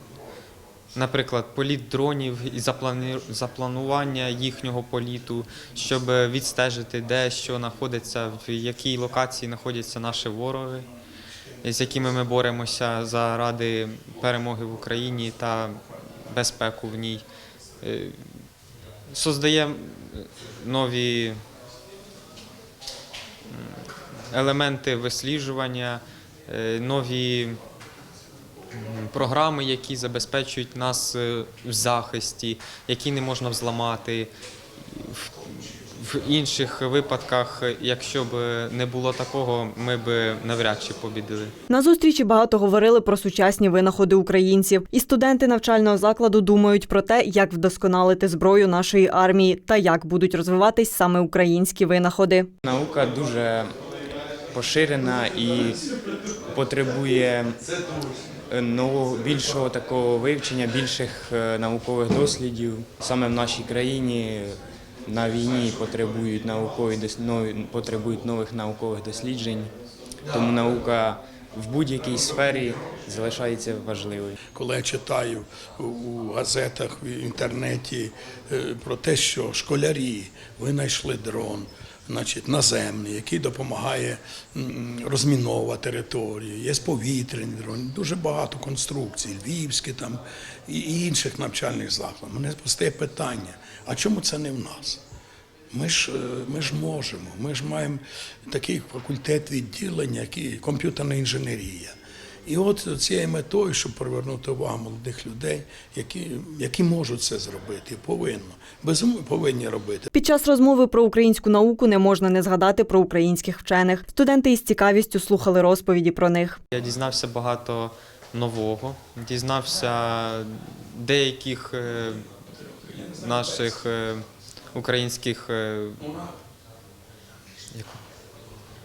наприклад, політ дронів і запланування їхнього політу, щоб відстежити, де що знаходиться, в якій локації знаходяться наші вороги, з якими ми боремося заради перемоги в Україні та безпеку в ній. Е, Создає нові елементи висліджування, е, нові програми, які забезпечують нас е, в захисті, які не можна взламати. В- В інших випадках, якщо б не було такого, ми б навряд чи побідили. На зустрічі багато говорили про сучасні винаходи українців, і студенти навчального закладу думають про те, як вдосконалити зброю нашої армії та як будуть розвиватись саме українські винаходи. Наука дуже поширена і потребує е, нового більшого такого вивчення, більших е, наукових дослідів. Саме в нашій країні на війні потребують наукові потребують нових наукових досліджень. Тому наука в будь-якій сфері залишається важливою. коли я читаю у газетах, в інтернеті е, про те, що школярі винайшли дрон, значить, наземний, який допомагає розміновувати територію, є повітряні дрони, дуже багато конструкцій, львівські там і інших навчальних закладів. Мене постає питання: а чому це не в нас? Ми ж, е, ми ж можемо, ми ж маємо такий факультет відділення, який комп'ютерна інженерія. І от цією метою, щоб привернути увагу молодих людей, які, які можуть це зробити, повинно. Безумовно, повинні робити. Під час розмови про українську науку не можна не згадати про українських вчених. Студенти із цікавістю слухали розповіді про них. Я дізнався багато нового, дізнався деяких е, наших е, українських е,